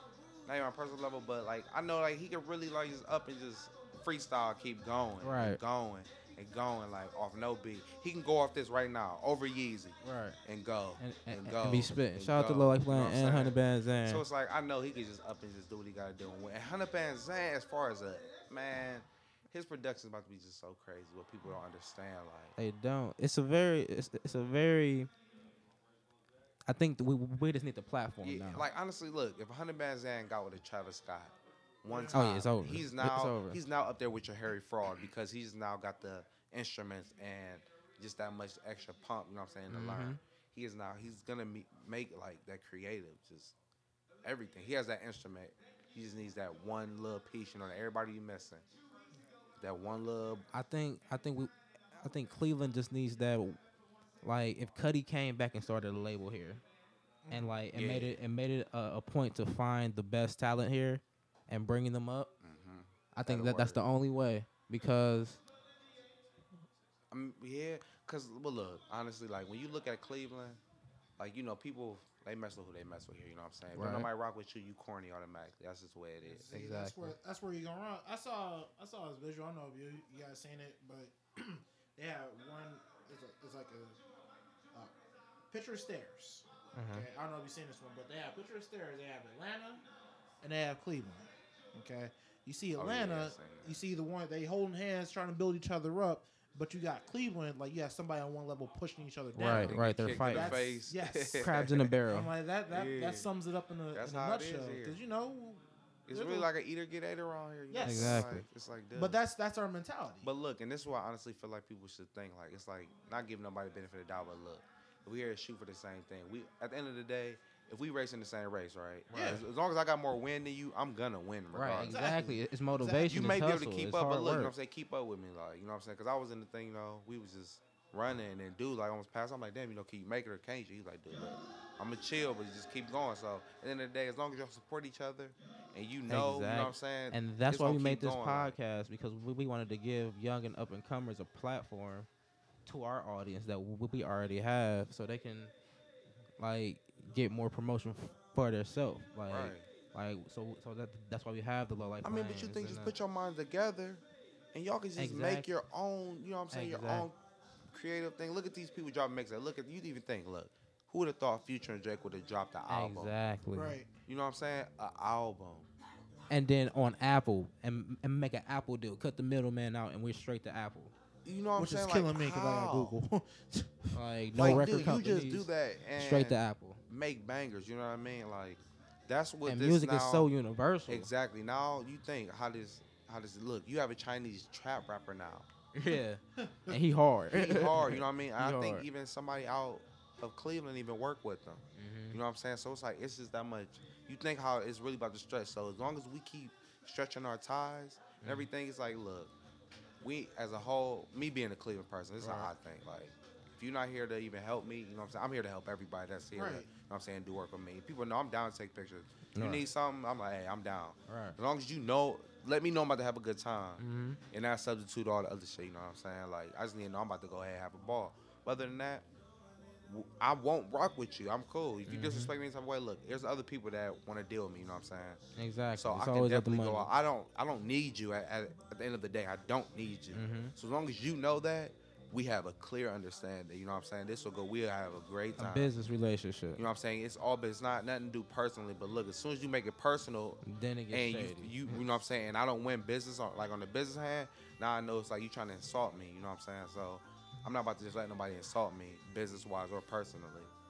not even on a personal level, but like I know like he could really like just up and just freestyle, keep going, and Right. going and going like off no beat. He can go off this right now over Yeezy Right. and go And, and, and, go be spitting. and Shout out to go. Low Life You know Lane what I'm and Hunter saying? Van Zandt. So it's like I know he could just up and just do what he gotta do. And when- and Hunter Van Zandt, as far as a man, his production's about to be just so crazy. What people don't understand, like they don't. It's a very. It's, it's a very. I think that we we just need the platform Yeah, now. like honestly, look, if Hunter Van Zandt got with a Travis Scott one Oh, time, yeah, it's over. he's It's now over. he's now up there with your Harry Fraud because he's now got the instruments and just that much extra pump. You know what I'm saying Mm-hmm. to learn. He is now he's gonna me- make like that creative, just everything. He has that instrument. He just needs that one little piece. You know, that everybody you missing. That one little I think I think we, I think Cleveland just needs that. Like if Cuddy came back and started a label here, and like and made Yeah. it and made it a, a point to find the best talent here, and bringing them up. I think Mm-hmm. That'll that that's the only way because Um, yeah, cause well, look, honestly, like when you look at Cleveland, like you know, people they mess with who they mess with here. You know what I'm saying? Right. If nobody rock with you, you corny automatically. That's just the way it is. See, That's Exactly. where that's where you going wrong. I saw I saw his visual. I don't know if you you guys seen it, but they had one. It's, a, it's like a, a picture of stairs. Uh-huh. Okay, I don't know if you've seen this one, but they have picture of stairs. They have Atlanta, and they have Cleveland. Okay, you see Oh, yeah, yeah, Atlanta, I've seen that. you see the one they holding hands, trying to build each other up, But you got Cleveland, like you got somebody on one level pushing each other down. Right, They right, get they're kicked in the fighting. face. Yes. Crabs in a barrel. I'm like that. That, Yeah. that sums it up in a, That's in a how it is nutshell. here. Because you know, It's They're really gonna- like an eater get ate around here. you know? Yes. It's Exactly. like- It's like, duh. but that's that's our mentality. But look, and this is why I honestly feel like people should think like it's like not giving nobody the benefit of the doubt, but look, if we here to shoot for the same thing. We at the end of the day, if we racing the same race, right? Yeah. As, as long as I got more win than you, I'm gonna win regardless. Right, exactly. It's Exactly. motivation. You may it's be able to hustle, keep it's up, but look, hard you know what work. I'm saying? Keep up with me, like you know what I'm saying? Because I was in the thing, you know, we was just running, and then dude like almost passed. I'm like, damn, you know, can you make it or can't you? He's like, dude, look, I'ma chill, but just keep going. So at the end of the day, as long as y'all support each other, and you know, you know what I'm Exact- saying, and that's it's why gonna we keep made this going, like- podcast because we, we wanted to give young and up and comers a platform to our audience that w- we already have, so they can like get more promotion f- for themselves. Like, right. like so so that that's why we have the low life. uh, I mean, but you think just put your mind together, and y'all can just make Exact- your own. You know what I'm saying? Your Exact- own creative thing. Look at these people dropping mixes. Look at you. Even think, look, who would have thought Future and Drake would have dropped the album? exactly right. You know what I'm saying? An album. and then on Apple and and make an Apple deal, cut the middleman out, and we're straight to Apple. You know what Which I'm is saying? killing like, me because I got how? Google. Like no Like, record dude, you companies, just do that and straight to Apple. make bangers. You know what I mean? Like, that's what And this music now, is so universal. Exactly. Now you think how does how does it look? You have a Chinese trap rapper now. Yeah, and he hard. He hard. You know what I mean? I think hard. even somebody out of Cleveland even work with them. Mm-hmm. You know what I'm saying? So it's like it's just that much. You think how it's really about the stretch. So as long as we keep stretching our ties and Mm-hmm. everything, it's like look, we as a whole, me being a Cleveland person, this is Right. how I think. Like if you're not here to even help me, you know what I'm saying? I'm here to help everybody that's here. Right. To, you know what I'm saying? Do work with me. People know I'm down to take pictures. You Right. need something, I'm like, hey, I'm down. Right. As long as you know, let me know I'm about to have a good time Mhm. and I substitute all the other shit. You know what I'm saying? Like I just need to know I'm about to go ahead and have a ball. But other than that, w- I won't rock with you. I'm cool. If you Mm-hmm. disrespect me in some way, look, there's other people that want to deal with me. You know what I'm saying? Exactly. So it's I can always at the definitely money. go. out. I don't. I don't need you at, at, at the end of the day. I don't need you. Mhm. So as long as you know that, we have a clear understanding. You know what I'm saying? This will go. We'll have a great A time. business relationship. You know what I'm saying? It's all, but it's not nothing to do personally. But look, as soon as you make it personal, then it gets and shady. you, you, you know what I'm saying. And I don't win business on like on the business hand. Now I know it's like you trying to insult me. You know what I'm saying. So I'm not about to just let nobody insult me, business wise or personally.